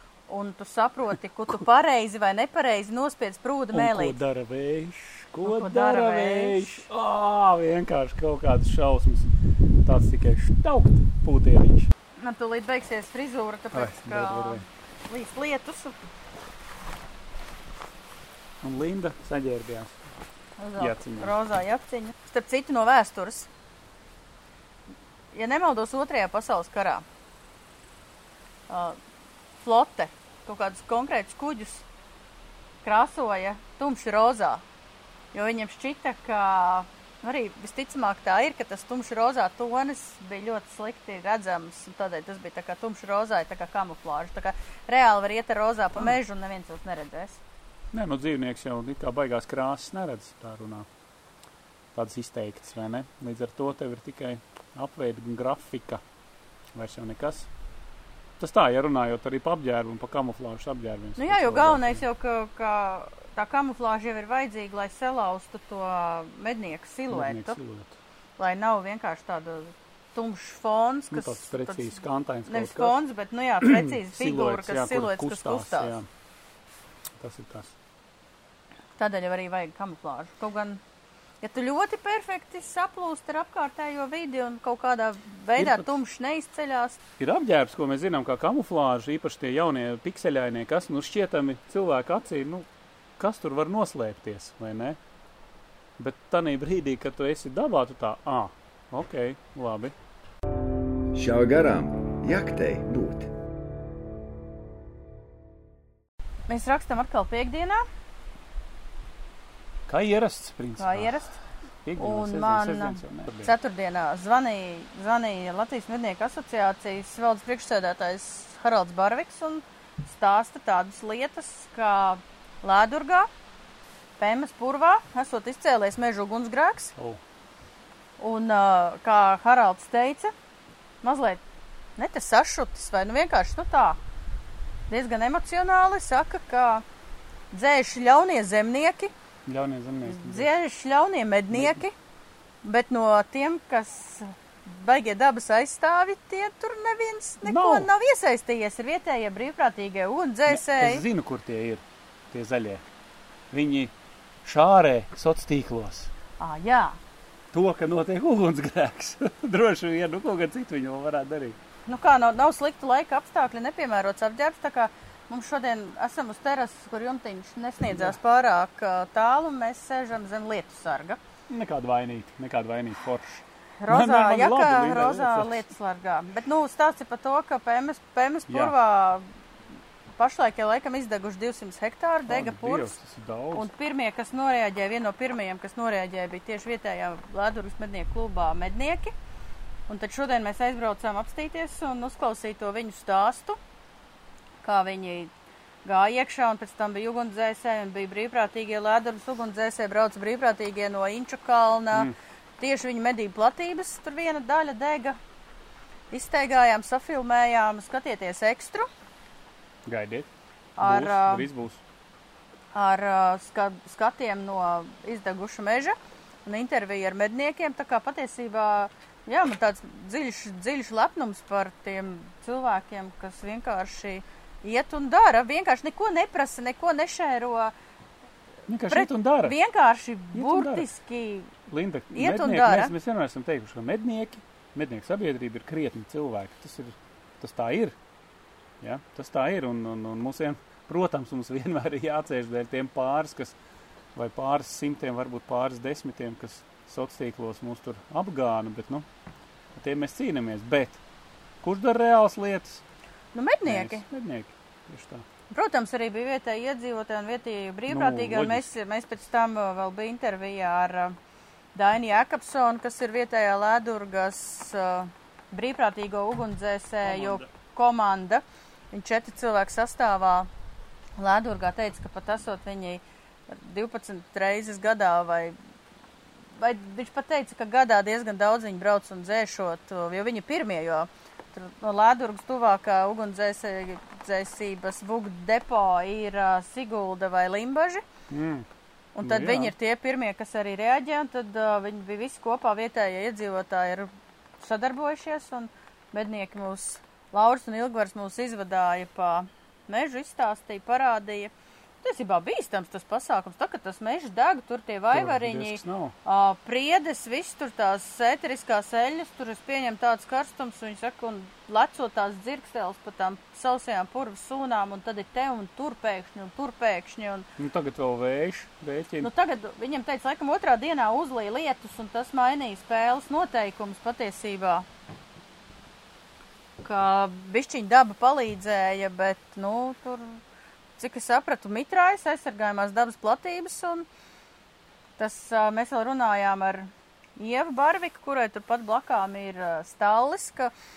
Un tu saproti, ko tu pareizi vai nepareizi nospiedz prūda Un Ko dara vējš? Ko, Un ko dara vējš? Ā, vienkārši kaut kādas šausmas. Tāds tikai štaukt pūtieniņš. Man tūlīt beigsies frizūra, tāpēc, Ai, ka var, var, līdz lietus. Un Linda saģērbjās. Jaciņa. Rozā jaciņa. Starp citu no vēstures. Ja nemaldos otrajā pasaules karā, uh, flote kaut kādus konkrētus kuģus krāsoja tumši rozā. Jo viņiem šķita, ka arī visticamāk tā ir, ka tas tumši rozā tonis bija ļoti slikti redzams. Tādēļ tas bija tā kā tumši rozā, tā kā kamuflāža. Tā kā reāli var iet ar rozā pa mežu un neviens tos neredzēs. Nē, nu dzīvnieks jau kā baigās krāsas neredz tā runā. Tādas izteiktas, vai ne? Līdz ar to tev ir tikai apveida grafika. Vairs jau nekas. Tas tā, ja runājot arī par apģērbu un par kamuflāžas apģērbiem. Nu, jā, jo galvenais jau, ka, ka tā kamuflāža jau ir vajadzīga, lai salauztu to mednieku siluetu. siluetu. Lai nav vienkārši tāda tumšs fons, Nu, kas tāds precīzs kantains. nevis kas. fons, bet, nu jā, precīzi figūra, kas jā, siluets, kas kustās. jā. Tas ir tas. Tādēļ jau arī vajag kamuflāžu. Kaut gan, ja tu ļoti perfekti saplūst ar apkārtējo vidi un kaut kādā veidā pat- tumšs neizceļās, Ir apģērbs, ko mēs zinām, kā kamuflāža, īpaši tie jaunie pikseļainie, kas nu šķietami cilvēku acī, nu, kas tur var noslēpties, vai ne? Bet tanī brīdī, kad tu esi dabā, tu tā, ah, ok, labi. Šā garām jaktei būt. mēs rakstam atkal piekdienā, Kā ierasts, principā. kā ierasts. Un man ceturtdienā zvanīja, zvanīja Latvijas mednieku asociācijas valdes priekšsēdētājs Haralds Barviks un stāsta tādas lietas, kā Lēdurgā, Pēmas purvā, esot izcēlies meža ugunsgrēks. O, Un, kā Haralds teica, mazliet ne tas sašutis, vai nu vienkārši nu tā, diezgan emocionāli saka, ka dzēši ļaunie zemnieki, Ļaunie zemnieki. dzēši ļaunie mednieki, bet no tiem, kas baigie dabas aizstāvi, tie tur neviens neko Nav. nav iesaistījies. Ir vietējie brīvprātīgie Es ugunsdzēsēji. zinu, kur tie ir, tie zaļie. Viņi šārē sociālos tīklos. Ah, jā, To, ka notiek ugunsgrēks. Droši vien, nu, ko gan citu viņi vēl varētu darīt. Nu kā, nav, nav slikti laika apstākļi, nepiemērots apģērbs. Tā kā mums šodien esam uz terases, kur jumtiņš nesniedzās pārāk ā, tālu, un mēs sēžam zem lietu sarga. Nekāda vainīga, nekāda vainīga forša. Rozā Man- man jaka, labi, rozā lietu sargā. Bet, nu, stāsti par to, ka PMS, PMS Jā. Pašlaik jau laikam izdeguši 200 hektāru dega purvs. Un pirmie, kas noreaģēja, viena no pirmajiem, kas noreaģēja, bija tieši vietējā Latvijas mednieku klubā mednieki. Un tad šodien mēs aizbraucām apstīties un uzklausīt to viņu stāstu, kā viņi gāja iekšā, un pēc tam bija ugunsdzēsēji, un bija brīvprātīgie Latvijas ugunsdzēsēji, brauca brīvprātīgie no Inča kalna. Mm. Tieši viņa medību platības, tur viena daļa dega. Izsteigājām, safilmējām, skatieties ekstru Gaidiet. ar, būs, drīz būs. ar uh, ska, skatiem no izdeguša meža un interviju ar medniekiem. Tā kā patiesībā jā, man tāds dziļš, dziļš lepnums par tiem cilvēkiem, kas vienkārši iet un dara. Vienkārši neko neprasa, neko nešēro. Vienkārši Pret- iet un dara. Vienkārši un dara. burtiski. Linda, Iet un dara. Mēs, mēs vienmēr esam teikuši, ka mednieki, mednieku sabiedrība ir krietni cilvēki. Tas, ir, tas tā ir. Ja? Tas tā ir. Un, un, un mums vien, protams, mums vienmēr ir jācieš dēļ tiem pāris, kas, vai pāris simtiem, varbūt pāris desmitiem, kas sociālos tīklos mūs tur apgāna. Bet, nu, ar tiem mēs cīnāmies. Bet kurš dara reāls lietas? Nu, mednieki. Mēs, mednieki. Tieši tā. Protams, arī bija vietēji iedzīvotāji un vietēji brīvprātīgi. Nu, mēs, mēs pēc tam uh, vēl bija intervijā ar uh, Dainu Jākapsonu, kas ir vietējā Lēdurgas uh, brīvprātīgo ugunsdzēsēju komanda. Viņi četri cilvēki sastāvā Lēdurgā teica, ka pat esot viņi 12 reizes gadā vai. Vai viņš pat teica, ka gadā diezgan daudz viņi brauc un dzēšot, jo viņi pirmie, jo tur no Lēdurgas tuvākā ugunsdzēsības vugd depo ir uh, Sigulda vai Limbaži. Mm. Un Nu tad jā. viņi ir tie pirmie, kas arī reaģē, un tad uh, viņi bija visi kopā vietējie iedzīvotāji ir sadarbojušies, un mednieki mūs, Lauris un Ilgvars mūs izvadāja pa mežu, izstāstīja, parādīja. Tiesībā bīstams tas pasākums, tā kā tas mežs deg, tur tie vaivariņi, uh, priedes, viss tur tās ēteriskās eļļas, tur es pieņemu tāds karstums, un viņi saka, un lecot tās dzirkstēles pa tām sausajām purvas sūnām, un tad ir te un tur pēkšņi, un tur pēkšņi, un Nu, tagad vēl vējš, rēķina. Nu, tagad viņam teica, laikam, otrā dienā uzlīja lietus, un tas mainīja spēles noteikumus patiesībā. Kā bišķiņa daba palīdzēja, bet, nu, tur, cik es sapratu, mitrājas aizsargājumās dabas platības, un tas mēs vēl runājām ar Ievu Barviku, kurai turpat blakām ir stallis, ka